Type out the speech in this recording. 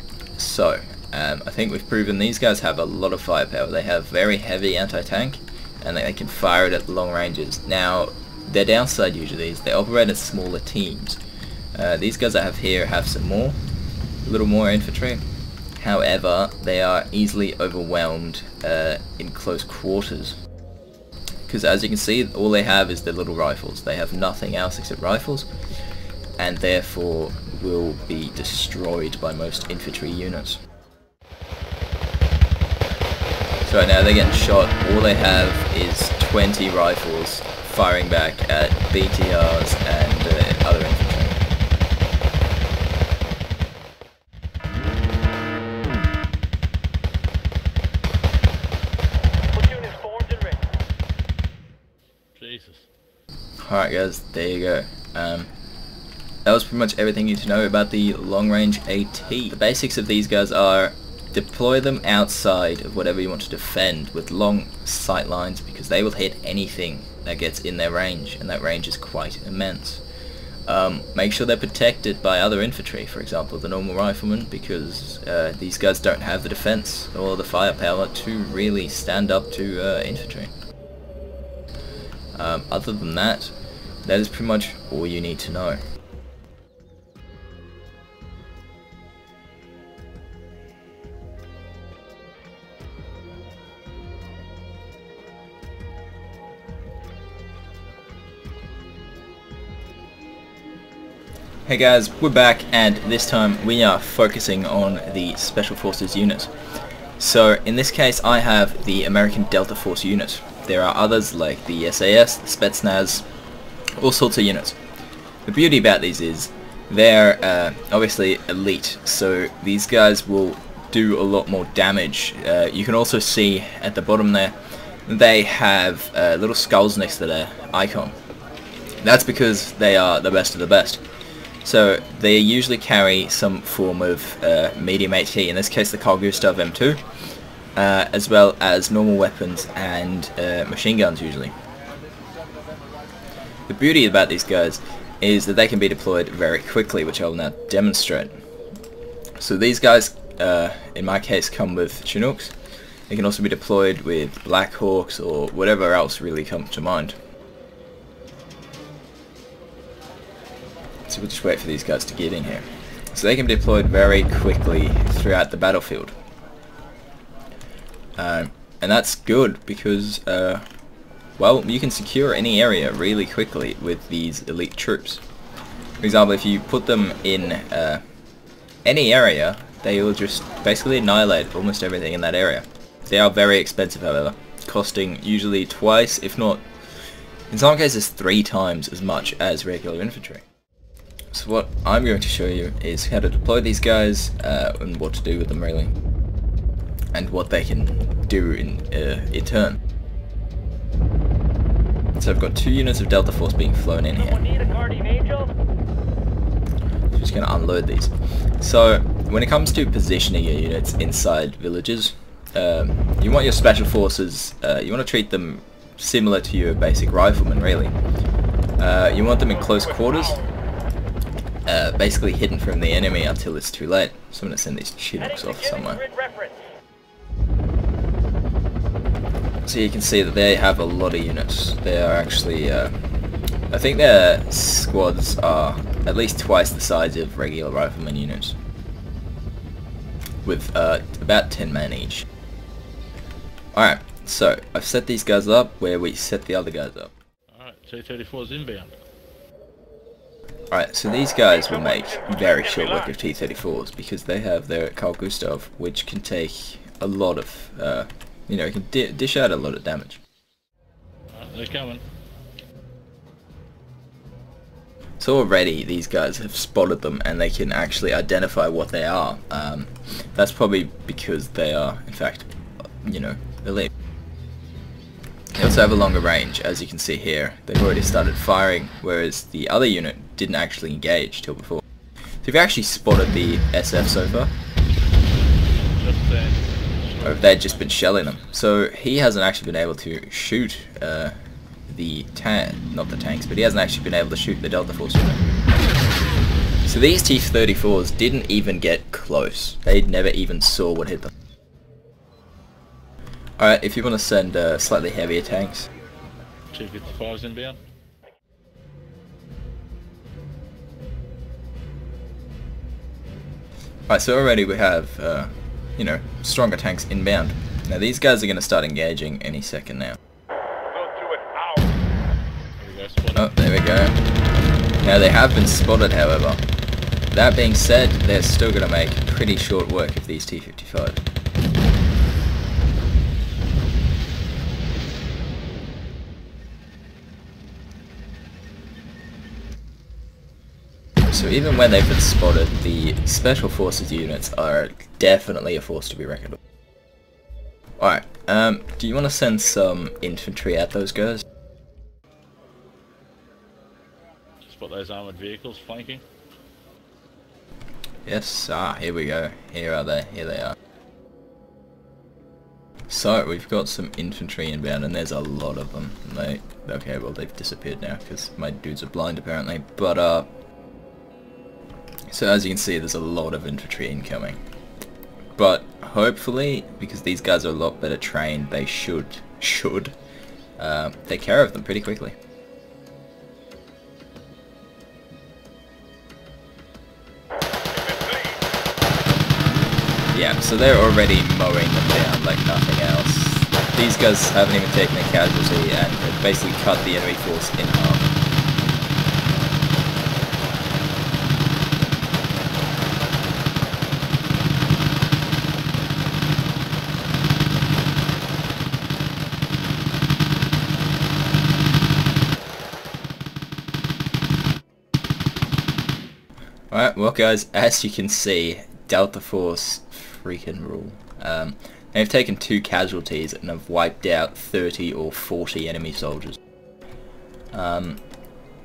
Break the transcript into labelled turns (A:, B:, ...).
A: So, um, I think we've proven these guys have a lot of firepower. They have very heavy anti-tank, and they can fire it at long ranges. Now, their downside usually is they operate as smaller teams. Uh, these guys I have here have some more, a little more infantry. However, they are easily overwhelmed uh, in close quarters. Because as you can see, all they have is their little rifles. They have nothing else except rifles and therefore will be destroyed by most infantry units. So right now they're getting shot, all they have is 20 rifles firing back at BTRs and uh, Alright guys, there you go. Um, that was pretty much everything you need to know about the long range AT. The basics of these guys are deploy them outside of whatever you want to defend with long sight lines because they will hit anything that gets in their range and that range is quite immense. Um, make sure they're protected by other infantry, for example the normal riflemen because uh, these guys don't have the defense or the firepower to really stand up to uh, infantry. Um, other than that, that is pretty much all you need to know. Hey guys, we're back and this time we are focusing on the Special Forces unit. So in this case I have the American Delta Force unit. There are others like the SAS, the Spetsnaz, all sorts of units. The beauty about these is they're uh, obviously elite, so these guys will do a lot more damage. Uh, you can also see at the bottom there, they have uh, little skulls next to their icon. That's because they are the best of the best. So they usually carry some form of uh, medium AT, in this case the Carl Gustav M2, uh, as well as normal weapons and uh, machine guns usually. The beauty about these guys is that they can be deployed very quickly, which I will now demonstrate. So these guys, uh, in my case, come with Chinooks. They can also be deployed with Blackhawks or whatever else really comes to mind. So we'll just wait for these guys to get in here. So they can be deployed very quickly throughout the battlefield. Um, and that's good because, uh, well, you can secure any area really quickly with these elite troops. For example, if you put them in uh, any area, they will just basically annihilate almost everything in that area. They are very expensive, however, costing usually twice, if not, in some cases, three times as much as regular infantry. So what I'm going to show you is how to deploy these guys uh, and what to do with them really. And what they can do in, uh, in turn. So I've got two units of Delta Force being flown in here.
B: angel?
A: Just going to unload these. So when it comes to positioning your units inside villages, um, you want your special forces, uh, you want to treat them similar to your basic riflemen really. Uh, you want them in close quarters, uh, basically hidden from the enemy until it's too late. So I'm going to send these Chinooks off somewhere. So you can see that they have a lot of units. They are actually uh, I think their squads are at least twice the size of regular rifleman units. With uh, about 10 men each. Alright, so I've set these guys up where we set the other guys up.
C: Alright, T-34's inbound.
A: Alright, so these guys will make very short work of T-34s because they have their Carl Gustav, which can take a lot of, uh, you know, can di dish out a lot of damage.
C: They're coming.
A: So already these guys have spotted them and they can actually identify what they are. Um, that's probably because they are, in fact, you know, elite. They also have a longer range, as you can see here. They've already started firing, whereas the other unit didn't actually engage till before. So you've actually spotted the SF so far,
C: Just then.
A: Or have they just been shelling them? So he hasn't actually been able to shoot uh, the tank, not the tanks, but he hasn't actually been able to shoot the Delta Force unit. So these T-34s didn't even get close. They'd never even saw what hit them. Alright, if you want to send uh, slightly heavier tanks,
C: T-55's inbound.
A: Alright, so already we have, uh, you know, stronger tanks inbound. Now these guys are going to start engaging any second now. Oh, there we go. Now they have been spotted, however. That being said, they're still going to make pretty short work of these T-55. So even when they've been spotted, the Special Forces units are definitely a force to be reckoned with. Alright, um, do you want to send some infantry at those guys?
C: Spot those armored vehicles flanking.
A: Yes, ah, here we go. Here are they, here they are. So, we've got some infantry inbound, and there's a lot of them. They, okay, well, they've disappeared now, because my dudes are blind, apparently. But, uh, so as you can see, there's a lot of infantry incoming. But, hopefully, because these guys are a lot better trained, they should, should, uh, take care of them pretty quickly. Yeah, so they're already mowing them down like nothing else. These guys haven't even taken a casualty and basically cut the enemy force in half. Alright, well guys, as you can see, Delta Force freaking rule. Um, they've taken two casualties and have wiped out 30 or 40 enemy soldiers. Um,